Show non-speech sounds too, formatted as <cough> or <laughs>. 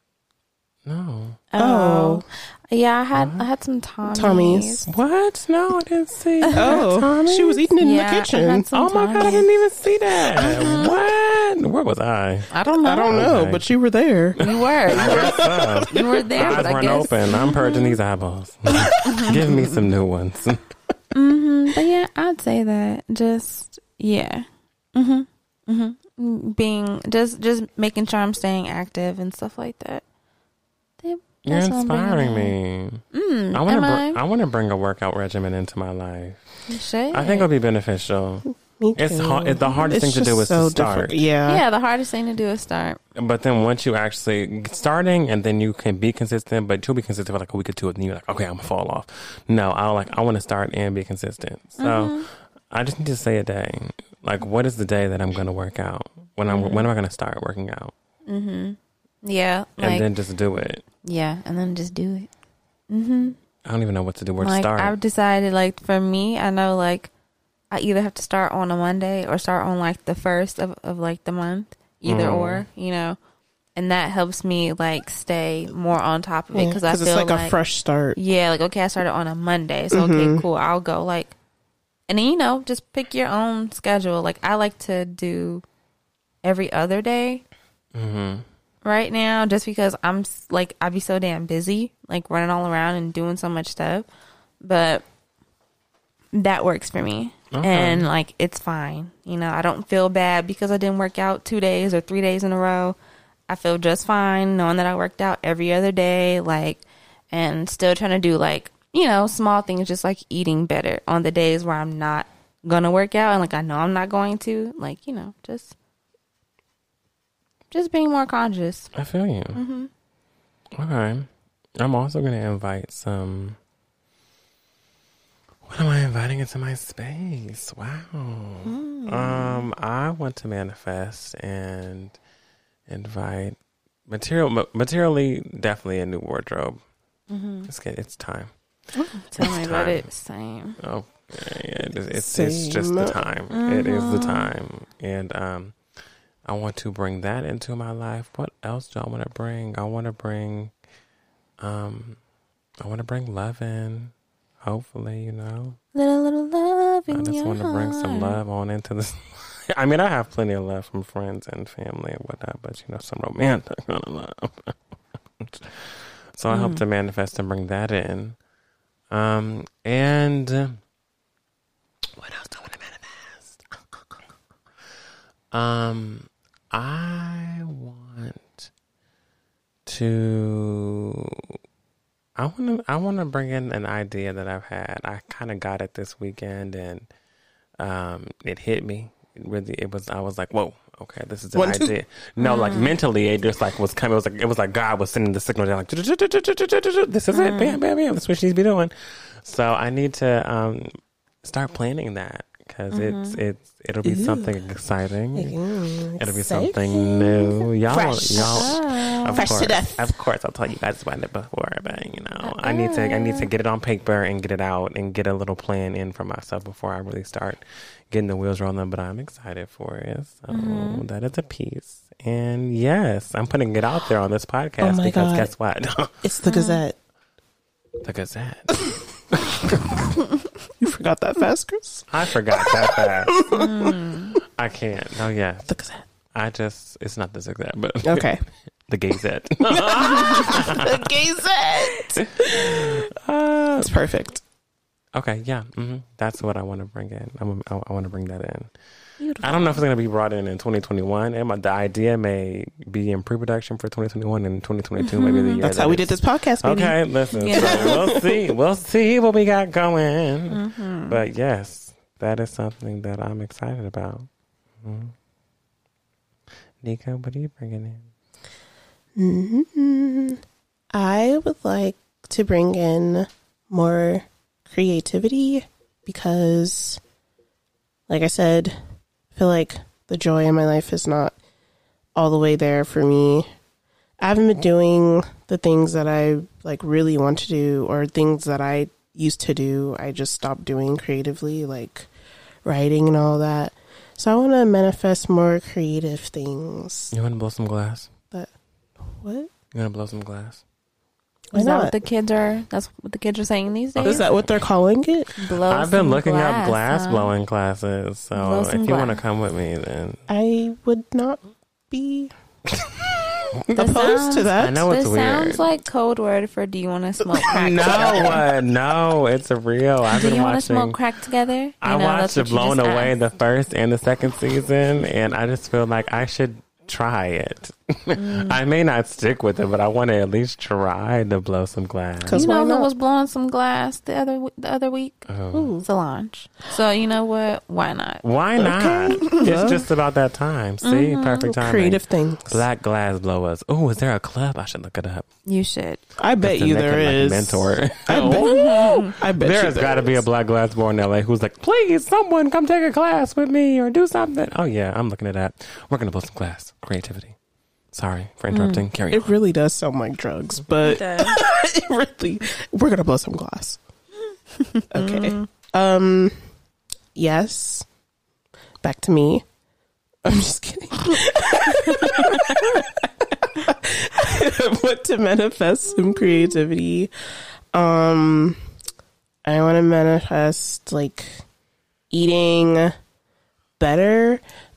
No. Oh. oh. Yeah, I had, I had some Tommies. Tommy's. What? No, I didn't see. <laughs> Oh, she was eating in Yeah, the kitchen. Oh my god, I didn't even see that. What? Where was I? I don't know. I don't know, Okay. but you were there. You were. <laughs> I guess so. You were there, Eyes I weren't open. I'm purging these eyeballs. <laughs> Give me some new ones. hmm But yeah, I'd say that. Just yeah. Mhm. Mhm. Being just just making sure I'm staying active and stuff like that. Yep, You're that's inspiring me. Mm, I want am to. I? Br- I want to bring a workout regimen into my life. You should. I think it'll be beneficial. Me too. It's too. hard. It's the hardest It's thing to do is so to start. different. Yeah. yeah, the hardest thing to do is start. But then once you actually starting, and then you can be consistent, but you'll be consistent for like a week or two, and then you're like, okay, I'm gonna fall off. No, I like I want to start and be consistent. So Mm-hmm. I just need to say a day. Like, what is the day that I'm gonna work out? When I'm when am I gonna start working out? Yeah, And then just do it. yeah, and then just do it. Mm-hmm. I don't even know what to do. Where to start? I've decided, like for me, I know like I either have to start on a Monday or start on like the first of of like the month, either Mm. or, you know, and that helps me like stay more on top of it Yeah, because I feel it's like, like a fresh start. Yeah, like okay, I started on a Monday, so Mhm. okay, cool. I'll go like And then, you know, just pick your own schedule. Like I like to do every other day Mm-hmm. Right now just because I'm like I be so damn busy, like running all around and doing so much stuff. But that works for me. Okay. And like it's fine. You know, I don't feel bad because I didn't work out 2 days or 3 days in a row. I feel just fine knowing that I worked out every other day like and still trying to do like, you know, small things just like eating better on the days where I'm not going to work out and like I know I'm not going to, like, you know, just just being more conscious. I feel you. hmm Okay. I'm also going to invite some. What am I inviting into my space? Wow. Um, I want to manifest and invite material, ma- materially, definitely a new wardrobe. Mhm. It's get, it's time. Tell me It's about time. it. Same. Oh, yeah, yeah, it's, it's, it's just the Same. time. It is the Mhm. time, and um, I want to bring that into my life. What else do I want to bring? I want to bring, um, I want to bring love in. Hopefully, you know, Little little love in I just want to bring some love on into this. <laughs> I mean, I have plenty of love from friends and family and whatnot, but you know, some romantic kind of love. <laughs> so I hope Mm. to manifest and bring that in. Um, and what else do I want to manifest? <laughs> um, I want to. I want to. I want to bring in an idea that I've had. I kind of got it this weekend, and um, it hit me. It really, it was. I was like, "Whoa, okay, this is an One, two. idea." No, like Mm. mentally, it just like was coming. It was like it was like God was sending the signal down, like this is it, bam, bam, bam. That's what she's be doing. So I need to um, start planning that because it's it's it'll be Ooh. something exciting. Mm, It'll be exciting. something new. Y'all, Fresh. y'all. Of Fresh to course, death. of course, I'll tell you guys about it before, but you know, I need to, I need to get it on paper and get it out and get a little plan in for myself before I really start getting the wheels rolling. But I'm excited for it, so Mm-hmm. that is a piece. And yes, I'm putting it out there on this <gasps> podcast Oh because God. guess what? <laughs> It's the Gazette. the Gazette. <laughs> You forgot that fast, Chris? I forgot that <laughs> fast. I can't. Oh yeah, The Gazette. I just it's not the Gazette, but <laughs> Okay. the Gazette. <laughs> the Gazette. Uh, That's perfect. Okay, yeah, hmm that's what I want to bring in. I'm, I, I want to bring that in. I don't know if it's going to be brought in in 2021. And my, the idea may be in pre-production for 2021 and 2022, maybe the year. That's that how we did this podcast, baby. Okay, listen. Yeah. So we'll <laughs> see. We'll see what we got going. Mhm. But yes, that is something that I'm excited about. Mhm. Nico, what are you bringing in? hmm I would like to bring in more creativity because, like I said, I feel like the joy in my life is not all the way there for me. I haven't been doing the things that I like really want to do or things that I used to do. I just stopped doing creatively, like writing and all that. So I want to manifest more creative things. You want to blow some glass? But what? You want to blow some glass? Why Is that what the kids are? That's what the kids are saying these days. Is that what they're calling it? Blow I've been some looking up glass, glass huh? blowing classes. So some if you want to come with me, then I would not be <laughs> That opposed sounds- to that. I know This weird. sounds like code word for do you want to smoke <laughs> crack no, uh, no, it's a real. I've do been you want to smoke crack together? You I know, watched it blown away asked. the first and the second season, and I just feel like I should try it. Mm. <laughs> I may not stick with it, but I want to at least try to blow some glass. 'Cause You know who was blowing some glass the other the other week? Oh. Solange. So you know what? Why not? Why not? It's just about that time. See, Mm-hmm. perfect time. creative things. Black glass blowers. Oh, is there a club? I should look it up. You should. I bet Just you make there it, like, mentor. I <laughs> bet. <laughs> I bet there has got to be a black glass blower in LA who's like, please, someone come take a class with me or do something. Oh yeah, I'm looking at that. We're gonna blow some glass. Creativity. Sorry for interrupting. Carry on. It really does sound like drugs, but <laughs> it really. We're gonna blow some glass. <laughs> okay. Um. Yes. Back to me. I'm just kidding. <laughs> I want to manifest some creativity. Um, I want to manifest like eating better.